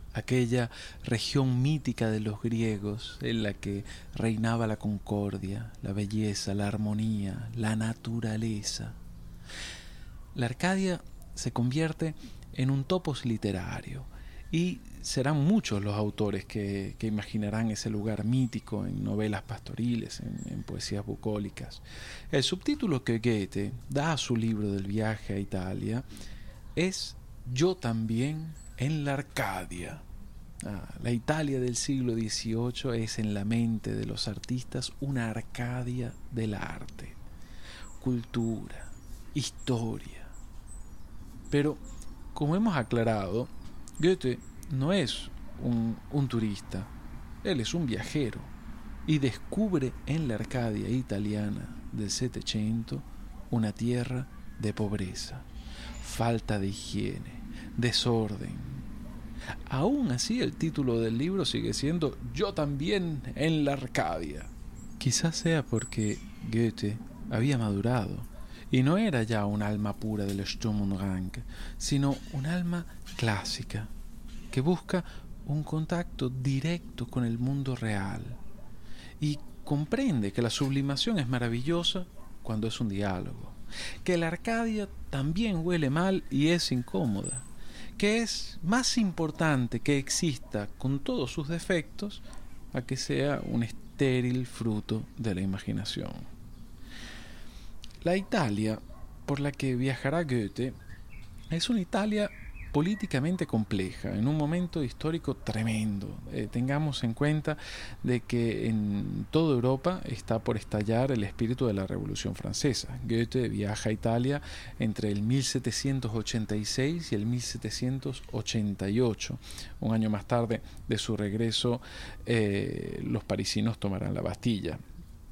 aquella región mítica de los griegos en la que reinaba la concordia, la belleza, la armonía, la naturaleza. La Arcadia se convierte en un topos literario y serán muchos los autores que, imaginarán ese lugar mítico en novelas pastoriles, en, poesías bucólicas. El subtítulo que Goethe da a su libro del viaje a Italia es Yo también en la Arcadia. Ah, la Italia del siglo XVIII es en la mente de los artistas una Arcadia del arte, cultura, historia. Pero, como hemos aclarado, Goethe no es un, turista, él es un viajero y descubre en la Arcadia italiana del Setecento una tierra de pobreza, falta de higiene, desorden. Aún así el título del libro sigue siendo Yo también en la Arcadia. Quizás sea porque Goethe había madurado y no era ya un alma pura del Sturm und Drang, sino un alma clásica, que busca un contacto directo con el mundo real y comprende que la sublimación es maravillosa cuando es un diálogo, que la Arcadia también huele mal y es incómoda, que es más importante que exista con todos sus defectos a que sea un estéril fruto de la imaginación. La Italia por la que viajará Goethe es una Italia políticamente compleja, en un momento histórico tremendo. Eh, tengamos en cuenta de que en toda Europa está por estallar el espíritu de la Revolución Francesa. Goethe viaja a Italia entre el 1786 y el 1788. Un año más tarde de su regreso, eh, los parisinos tomarán la Bastilla